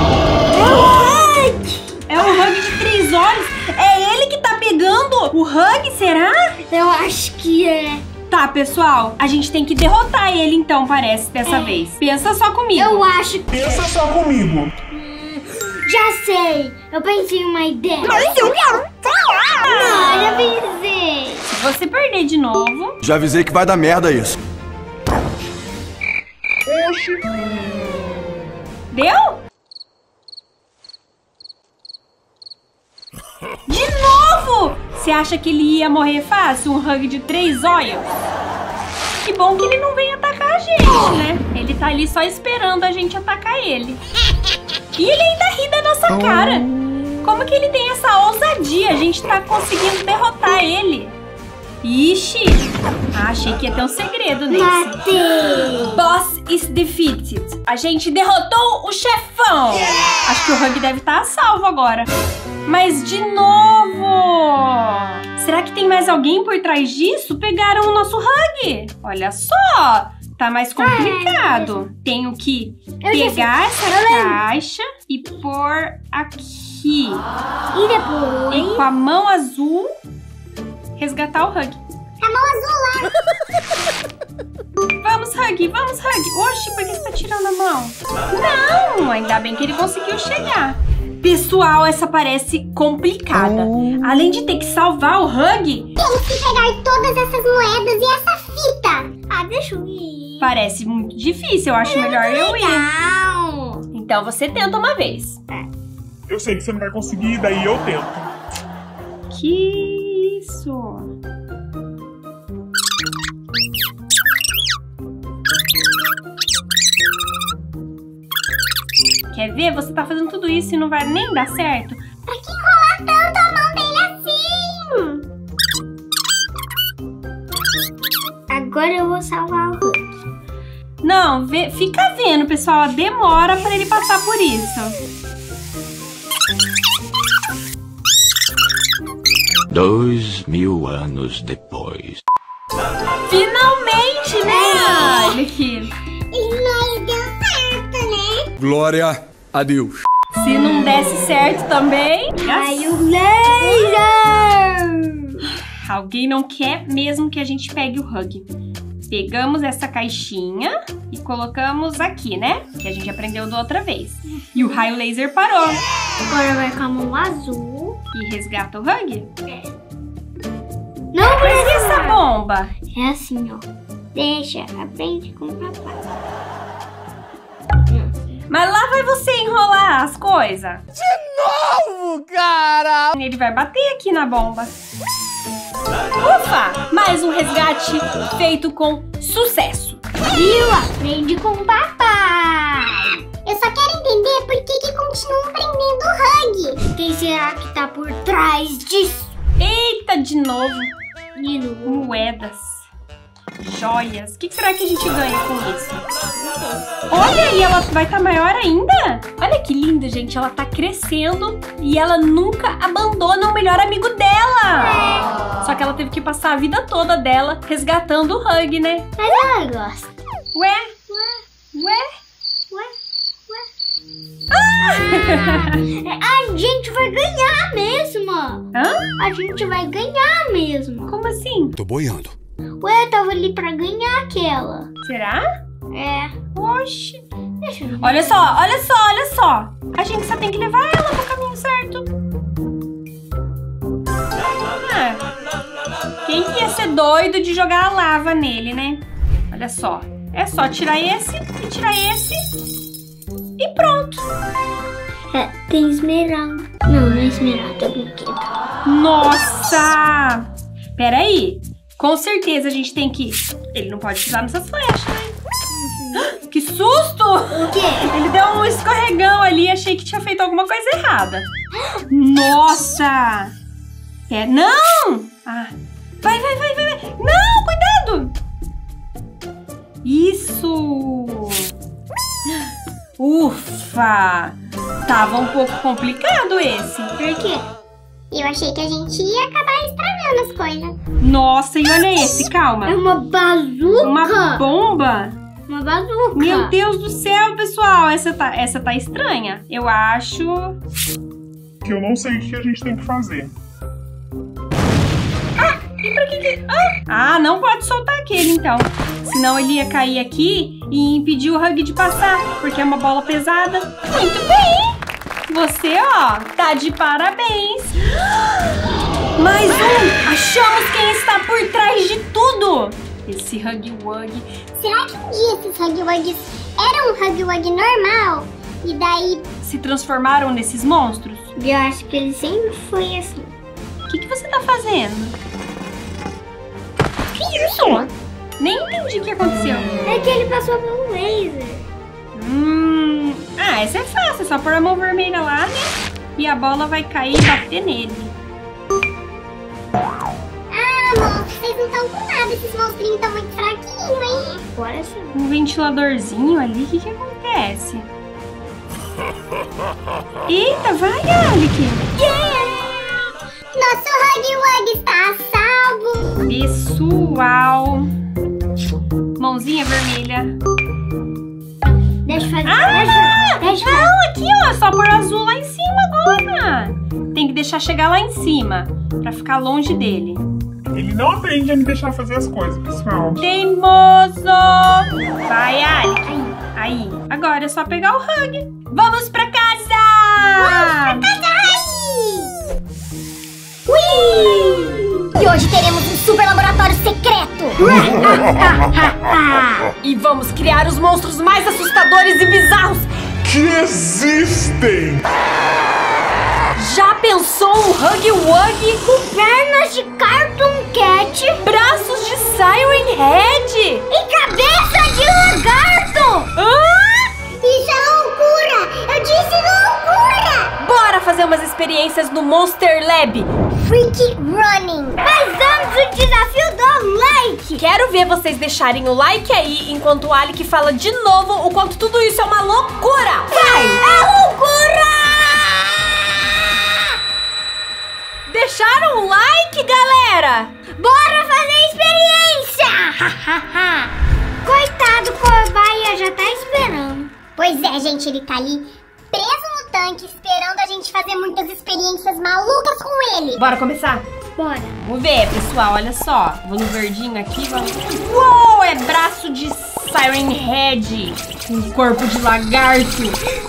É o Hug de três olhos. É ele que tá pegando o Hug, será? Eu acho que é. Tá, pessoal, a gente tem que derrotar ele então, parece, dessa vez. Pensa só comigo. Eu acho que. Pensa só comigo. Já sei. Eu pensei em uma ideia. Não, já pensei. Se você perder de novo, Já avisei que vai dar merda isso. Deu? De novo! Você acha que ele ia morrer fácil? Um hug de três olhos? Que bom que ele não vem atacar a gente, né? Ele tá ali só esperando a gente atacar ele. E ele ainda ri da nossa cara. Como que ele tem essa ousadia? A gente tá conseguindo derrotar ele. Ixi! Ah, achei que ia ter um segredo nesse. Matei. Boss is defeated. A gente derrotou o chefão. Acho que o Hug deve estar a salvo agora. Mas de novo! Será que tem mais alguém por trás disso? Pegaram o nosso Hug. Olha só! Tá mais complicado. Tenho que pegar essa caixa e pôr aqui. E depois. E com a mão azul, resgatar o Hug. A mão azul lá. Vamos, Hug, vamos, Hug. Oxi, por que você tá tirando a mão? Não, ainda bem que ele conseguiu chegar. Pessoal, essa parece complicada. Além de ter que salvar o Hug, Temos que pegar todas essas moedas e essa fita. Ah, deixa eu ir. parece muito difícil. Eu acho melhor eu ir. Não. Então você tenta uma vez. Eu sei que você não vai conseguir, daí eu tento. Que isso? Quer ver? Você tá fazendo tudo isso e não vai nem dar certo? Pra que enrolar tanto a mão dele assim? Agora eu vou salvar o Hulk. Não, vê- fica vendo, pessoal. Demora pra ele passar por isso. Dois mil anos depois. Finalmente, né? Olha aqui. Deu certo, né? Glória a Deus. Se não desse certo também. Ai, o laser! Alguém não quer mesmo que a gente pegue o Hug. Pegamos essa caixinha e colocamos aqui, né? Que a gente aprendeu da outra vez. E o raio laser parou. Agora vai com a mão azul. E resgata o Hug? Não precisa. essa bomba? É assim, ó. Deixa, aprende com o papai. Mas lá vai você enrolar as coisas. De novo, cara! Ele vai bater aqui na bomba. Ufa! Mais um resgate feito com sucesso. Viu? Aprende com o papai. Eu só quero entender por que, que continuam prendendo o Hug. Quem será que tá por trás disso? Eita, de novo. De novo. Moedas. Joias. O que, que será que a gente ganha com isso? Olha, e ela vai estar maior ainda? Olha que lindo, gente. Ela tá crescendo e ela nunca abandona o melhor amigo dela. Só que ela teve que passar a vida toda dela resgatando o Hug, né? Mas ela gosta. Ué? Ué? Ué? Ué? A gente vai ganhar mesmo. Hã? A gente vai ganhar mesmo. Como assim? Tô boiando. Ué, eu tava ali pra ganhar aquela. Será? É. Oxi. Deixa eu ver. Olha só, olha só, olha só. A gente só tem que levar ela pro caminho certo. Ah, quem que ia ser doido de jogar a lava nele, né? Olha só. É só tirar esse e tirar esse. E pronto. É, tem esmeralda. Não, não é esmeralda, é brinquedo. Nossa! Peraí. Com certeza a gente tem que... Ele não pode pisar nessas flechas, né? Que susto! O quê? Ele deu um escorregão ali, achei que tinha feito alguma coisa errada. Nossa! É, não! Ah, vai, vai, vai, vai, vai. Não, cuidado! Isso! Ufa! Tava um pouco complicado esse. Por quê? Eu achei que a gente ia acabar estragando as coisas. Nossa, e olha esse, É calma. uma bazuca. Uma bomba? Uma bazuca. Meu Deus do céu, pessoal, essa tá, essa tá estranha. Eu acho. Que eu não sei o que a gente tem que fazer. Ah, não pode soltar aquele então. Senão ele ia cair aqui e impedir o Hug de passar, porque é uma bola pesada. Muito bem! Você, ó, tá de parabéns. Mais um! Achamos quem está por trás de tudo! Esse Hug Wug. Será que um dia esses Hug Wugs eram um Hug Wug normal? E daí Se transformaram nesses monstros? Eu acho que ele sempre foi assim. O que, que você tá fazendo? Que isso? Nem entendi o que aconteceu. É que ele passou pelo laser. Hum. Ah, essa é fácil, é só pôr a mão vermelha lá, né? E a bola vai cair e bater nele. Ah, vocês não estão com nada. Esses monstrinhos estão muito fraquinhos, hein? Agora sim. Um ventiladorzinho ali, o que que acontece? Eita, vai, Alec! Nosso Hug Wug está a salvo. Pessoal! Mãozinha vermelha. Deixa eu fazer. Ah! deixa, deixa. Não, aqui ó, é só pôr azul lá em cima agora. Tem que deixar chegar lá em cima, pra ficar longe dele. Ele não aprende a me deixar fazer as coisas, pessoal. Teimoso! Vai, Alec. Aí, agora é só pegar o hug. Vamos pra casa! E hoje teremos um super laboratório secreto. E vamos criar os monstros mais assustadores e bizarros. Que existem! Já pensou um Hug Wug? Com pernas de Cartoon Cat Braços de Siren Head? e cabeça de lagarto! Ah! Isso é loucura. Eu disse loucura. Bora fazer umas experiências no Monster Lab. Freak Running. Fazemos o desafio do like! Quero ver vocês deixarem o like aí enquanto o Alec fala de novo o quanto tudo isso é uma loucura. Vai! É loucura! Deixaram o like, galera? Bora fazer experiência! Coitado, cobaia já tá esperando. Pois é, gente, ele tá ali preso no tanque esperando a gente fazer muitas experiências malucas com ele. Bora começar? Bora. Vamos ver, pessoal, olha só. Vou no verdinho aqui, vamos... Uou, é braço de Siren Head. Um corpo de lagarto.